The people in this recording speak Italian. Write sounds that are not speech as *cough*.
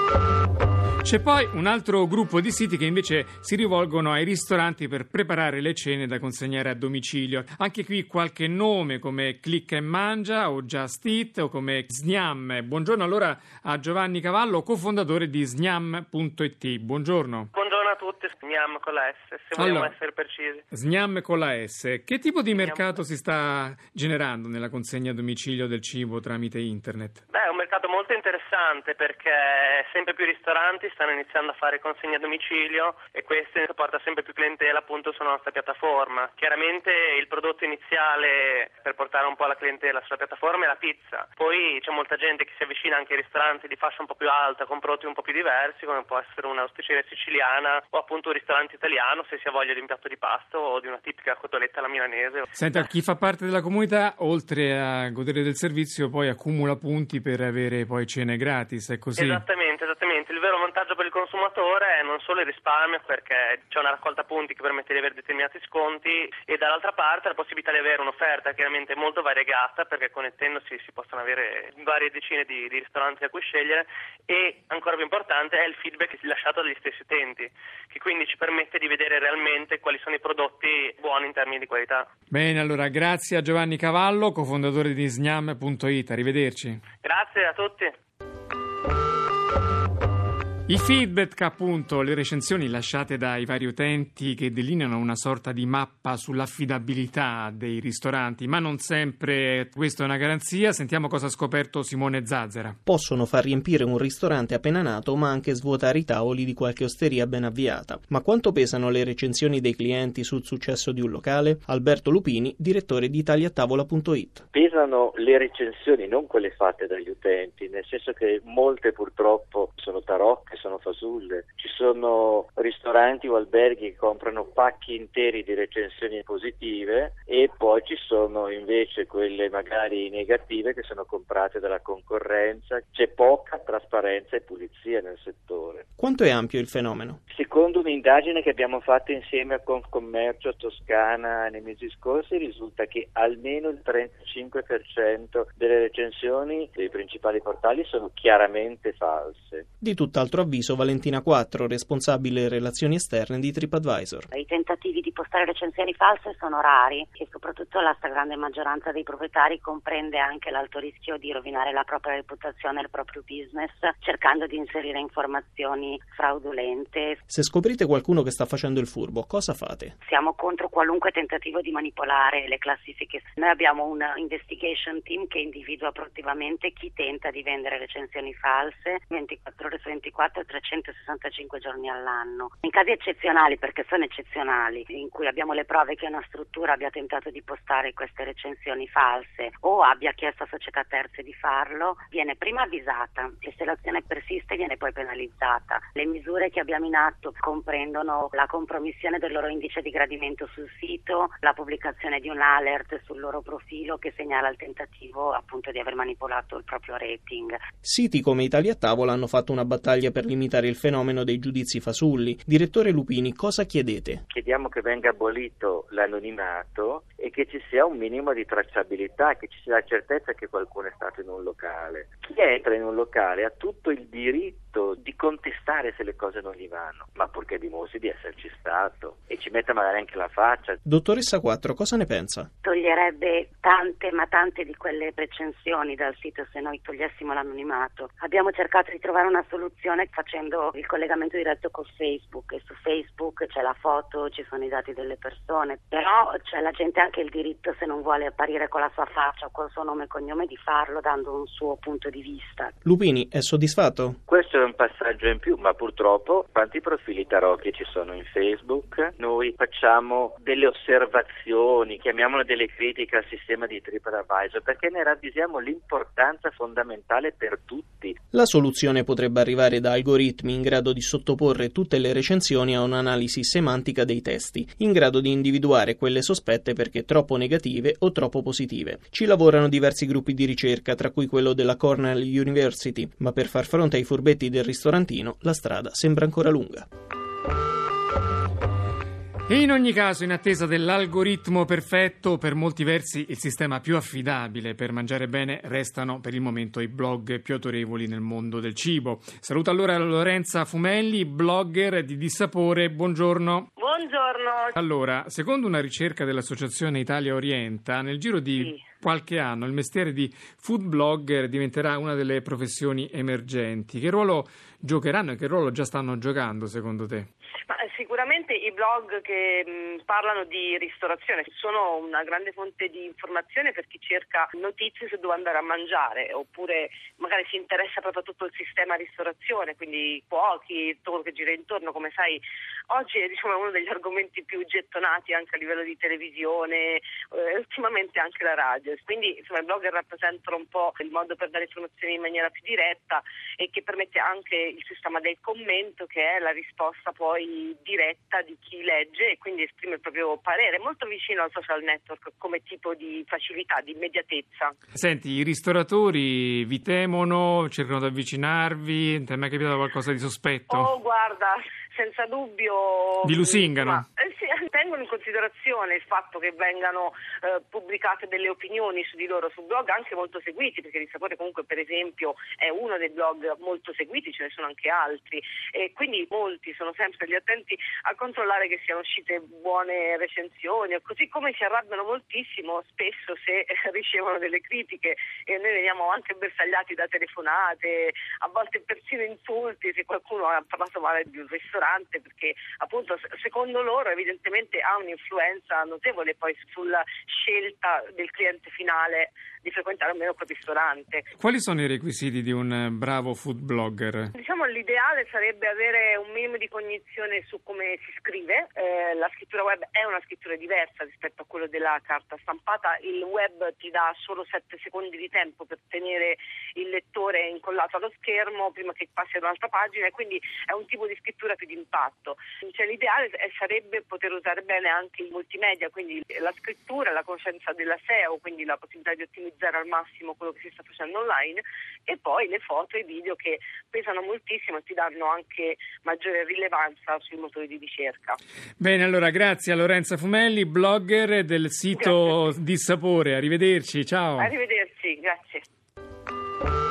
C'è poi un altro gruppo di siti che invece si rivolgono ai ristoranti per preparare le cene da consegnare a domicilio. Anche qui qualche nome come Click e Mangia o Just Eat o come Sniam. Buongiorno allora a Giovanni Cavallo, cofondatore di Sniam.it. Buongiorno. Buongiorno a tutti, Sniam con la S, se vogliamo Allora. essere precisi. Sniam con la S. Che tipo di mercato si sta generando nella consegna a domicilio del cibo tramite internet? Beh, è un mercato molto interessante perché sempre più ristoranti stanno iniziando a fare consegne a domicilio e questo porta sempre più clientela appunto sulla nostra piattaforma. Chiaramente il prodotto iniziale per portare un po' la clientela sulla piattaforma è la pizza, poi c'è molta gente che si avvicina anche ai ristoranti di fascia un po' più alta con prodotti un po' più diversi come può essere una osticeria siciliana o appunto un ristorante italiano se si ha voglia di un piatto di pasto o di una tipica cotoletta alla milanese. Senta, chi fa parte della comunità, oltre a godere del servizio, poi accumula punti per avere poi cene gratis, è così? Esattamente, esattamente. Vantaggio per il consumatore è non solo il risparmio perché c'è una raccolta punti che permette di avere determinati sconti e dall'altra parte la possibilità di avere un'offerta chiaramente molto variegata perché connettendosi si possono avere varie decine di, di ristoranti a cui scegliere e ancora più importante è il feedback lasciato dagli stessi utenti che quindi ci permette di vedere realmente quali sono i prodotti buoni in termini di qualità. Bene, allora grazie a Giovanni Cavallo, cofondatore di Sniam.it. Arrivederci. Grazie a tutti. I feedback, appunto, le recensioni lasciate dai vari utenti che delineano una sorta di mappa sull'affidabilità dei ristoranti, ma non sempre questa è una garanzia. Sentiamo cosa ha scoperto Simone Zazzera. Possono far riempire un ristorante appena nato, ma anche svuotare i tavoli di qualche osteria ben avviata. Ma quanto pesano le recensioni dei clienti sul successo di un locale? Alberto Lupini, direttore di italiatavola.it. Pesano le recensioni, non quelle fatte dagli utenti, nel senso che molte purtroppo sono tarocche, sono fasulle. Ci sono ristoranti o alberghi che comprano pacchi interi di recensioni positive e poi ci sono invece quelle magari negative che sono comprate dalla concorrenza. C'è poca trasparenza e pulizia nel settore. Quanto è ampio il fenomeno? Secondo un'indagine che abbiamo fatto insieme a Confcommercio Toscana nei mesi scorsi risulta che almeno il 35% delle recensioni dei principali portali sono chiaramente false. Di tutt'altro avviso Valentina Quattro, responsabile relazioni esterne di TripAdvisor. I tentativi di postare recensioni false sono rari e soprattutto la stragrande maggioranza dei proprietari comprende anche l'alto rischio di rovinare la propria reputazione e il proprio business cercando di inserire informazioni fraudolente. Se scoprite qualcuno che sta facendo il furbo, cosa fate? Siamo contro qualunque tentativo di manipolare le classifiche. Noi abbiamo un investigation team che individua proattivamente chi tenta di vendere recensioni false 24 ore su 24 e 365 giorni all'anno. In casi eccezionali, perché sono eccezionali, in cui abbiamo le prove che una struttura abbia tentato di postare queste recensioni false o abbia chiesto a società terze di farlo, viene prima avvisata e se l'azione persiste viene poi penalizzata. Le misure che abbiamo in atto comprendono la compromissione del loro indice di gradimento sul sito, la pubblicazione di un alert sul loro profilo che segnala il tentativo appunto di aver manipolato il proprio rating. Siti come Italia Tavola hanno fatto una battaglia per limitare il fenomeno dei giudizi fasulli. Direttore Lupini, cosa chiedete? Chiediamo che venga abolito l'anonimato e che ci sia un minimo di tracciabilità, che ci sia la certezza che qualcuno è stato in un locale. Chi entra in un locale ha tutto il diritto di contestare se le cose non gli vanno, ma pur purché dimostri di esserci stato e ci metta magari anche la faccia. Dottoressa Quattro, cosa ne pensa? Toglierebbe tante, ma tante di quelle recensioni dal sito se noi togliessimo l'anonimato. Abbiamo cercato di trovare una soluzione facendo il collegamento diretto con Facebook e su Facebook c'è la foto, ci sono i dati delle persone, però c'è la gente anche il diritto se non vuole apparire con la sua faccia o col suo nome e cognome di farlo dando un suo punto di vista. Lupini è soddisfatto? Questo è un passaggio in più, ma purtroppo quanti profili tarocchi ci sono in Facebook? Noi facciamo delle osservazioni, chiamiamole delle critiche al sistema di TripAdvisor perché ne ravvisiamo l'importanza fondamentale per tutti. La soluzione potrebbe arrivare da algoritmi in grado di sottoporre tutte le recensioni a un'analisi semantica dei testi, in grado di individuare quelle sospette perché troppo negative o troppo positive. Ci lavorano diversi gruppi di ricerca, tra cui quello della Cornell University, ma per far fronte ai furbetti del ristorantino la strada sembra ancora lunga. In ogni caso, in attesa dell'algoritmo perfetto, per molti versi il sistema più affidabile per mangiare bene restano per il momento i blog più autorevoli nel mondo del cibo. Saluto allora Lorenza Fumelli, blogger di Dissapore. Buongiorno. Buongiorno. Allora, secondo una ricerca dell'Associazione Italia Orienta, nel giro di Sì. qualche anno il mestiere di food blogger diventerà una delle professioni emergenti. Che ruolo giocheranno e che ruolo già stanno giocando secondo te? Ma eh, sicuramente i blog che mh, parlano di ristorazione sono una grande fonte di informazione per chi cerca notizie su dove andare a mangiare oppure magari si interessa proprio a tutto il sistema ristorazione, quindi cuochi, tutto quello che gira intorno, come sai oggi è diciamo, uno degli argomenti più gettonati anche a livello di televisione e ultimamente anche la radio. Quindi insomma, i blogger rappresentano un po' il modo per dare informazioni in maniera più diretta e che permette anche il sistema del commento che è la risposta poi diretta di chi legge e quindi esprime il proprio parere, molto vicino al social network come tipo di facilità, di immediatezza. Senti, i ristoratori vi temono, cercano di avvicinarvi, ti è mai capitato qualcosa di sospetto? Oh, guarda, senza dubbio. Vi lusingano? Ma, eh sì, tengono in considerazione il fatto che vengano eh, pubblicate delle opinioni su di loro su blog anche molto seguiti, perché il sapore comunque per esempio è uno dei blog molto seguiti, ce ne sono anche altri. E quindi molti sono sempre lì attenti a controllare che siano uscite buone recensioni, così come si arrabbiano moltissimo spesso se *laughs* ricevono delle critiche. E noi veniamo anche bersagliati da telefonate, a volte persino insulti se qualcuno ha parlato male di un ristorante perché appunto secondo loro evidentemente ha un'influenza notevole poi sulla scelta del cliente finale di frequentare almeno quel ristorante. Quali sono i requisiti di un bravo food blogger? Diciamo l'ideale sarebbe avere un minimo di cognizione su come si scrive, Eh, la scrittura web è una scrittura diversa rispetto a quello della carta stampata, il web ti dà solo 7 secondi di tempo per tenere il lettore incollato allo schermo prima che passi ad un'altra pagina e quindi è un tipo di scrittura più d'impatto. Cioè, l'ideale sarebbe poter usare bene anche i multimedia, quindi la scrittura, la conoscenza della SEO, quindi la possibilità di ottimizzare al massimo quello che si sta facendo online e poi le foto e i video che pesano moltissimo e ti danno anche maggiore rilevanza sui motori di ricerca. Bene, allora grazie a Lorenza Fumelli, blogger del sito Dissapore. Arrivederci, ciao. Arrivederci, grazie.